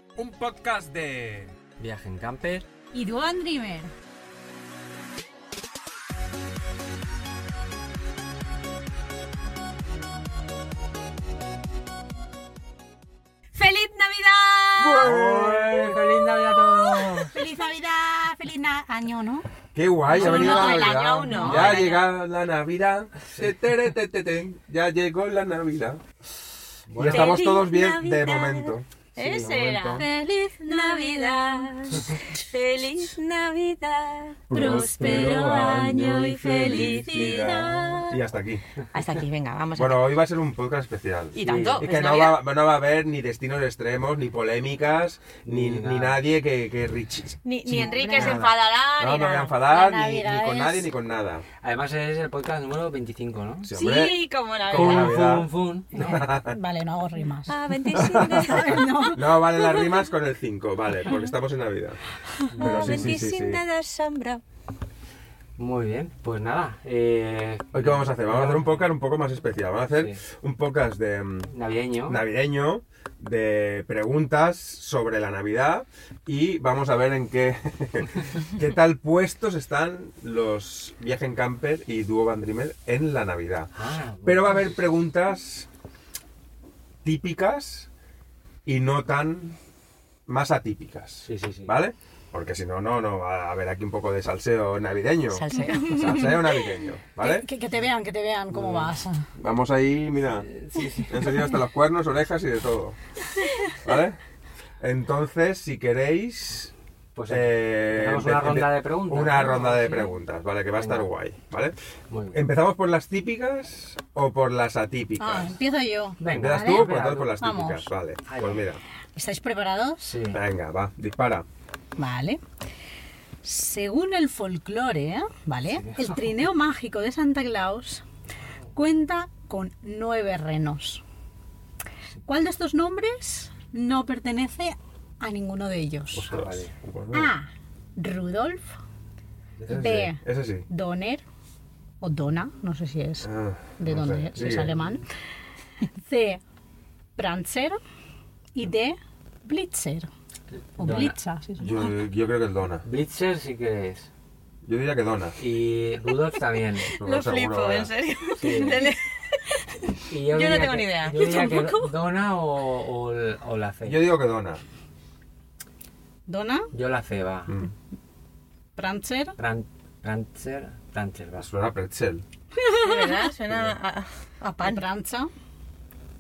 Un podcast de... Viaje en camper. y Duan Dreamer. ¡Feliz Navidad! ¡Ué! ¡Feliz Navidad a todos! ¡Feliz Navidad! ¡Feliz na- año, ¿no? Qué guay, ha No, venido no, la el año Navidad. aún no. Ya El año- llega la Navidad. Se tere, te, te, te. Ya llegó la Navidad. Y estamos Feliz todos bien de Navidad. momento. Ese era. ¡Feliz Navidad! Feliz Navidad. Próspero año y Y hasta aquí. Hasta aquí, venga, vamos. a- Bueno, hoy va a ser un podcast especial. Y tanto. Y es que no Navidad. va, no va a haber ni destinos extremos, ni polémicas, ni, Ni ni nada. nadie que, que Richie. Ni, ni Enrique nada. se enfadará. No ni me voy a nada. enfadar La ni, ni Navidad con es- nadie ni con nada. Además es el podcast número 25, ¿no? Sí, hombre. Sí, como Como Navidad. Fun, Navidad. fun, fun. Vale, no hago rimas. Ah, 27. No valen las rimas con el 5, vale, porque estamos en Navidad. Pero sí, sí, sí, sí. 25 de sombra. Muy bien, pues nada. Eh, Hoy qué vamos a hacer? Vamos a hacer un podcast un poco más especial. Vamos a hacer Sí. un podcast de mm, Navideño. navideño, de preguntas sobre la Navidad y vamos a ver en qué qué tal puestos están los Viaje en Camper y Dúo Van Dreamer en la Navidad. Ah, bueno. Pero va a haber preguntas típicas y no tan más atípicas. Sí, sí, sí. ¿Vale? Porque si no, no, no va a haber aquí un poco de salseo navideño. Salseo. Salseo navideño, ¿vale? Que, que te vean, que te vean cómo vas. Ah, Vamos ahí, mira. He enseñado hasta los cuernos, orejas y de todo. ¿Vale? Entonces, si queréis. Pues eh, empezamos una empe- ronda empe- de preguntas, Una ¿no? ronda de Sí. preguntas, ¿vale? Que va a estar Venga. guay, ¿vale? Muy bien. ¿Empezamos por las típicas o por las atípicas? Ah, empiezo yo. Venga, ¿Empiezas vale, tú? Pues venga, entonces por las Vamos. típicas, vale. Ahí Pues va. mira. ¿Estáis preparados? Sí. Venga, va, dispara. Vale. Según el folclore, ¿eh? ¿vale? El trineo mágico de Santa Claus cuenta con nueve renos. ¿Cuál de estos nombres no pertenece a ninguno de ellos? Ah, vale. Pues mira, A. Rudolf, ese sí, B. Ese sí. Donner o Dona, no sé si es Ah, de no dónde sé, es, si es sigue. alemán. C. Pranzer y D. Blitzer o Dona. Blitza. si es- Yo, yo creo que es Dona. Blitzer sí que es. Yo diría que Dona. Y Rudolf también. pero seguro, eh. vaya. serio. Sí. Y Yo no diría tengo que- ni idea. Yo diría que Dona o, o, el- o la C. Yo Yo, digo que Dona. Dona, la C va. Mm. Pranzer Pran- Prancher, Prancher va. Suena a pretzel. De verdad, suena a, a pan. pan.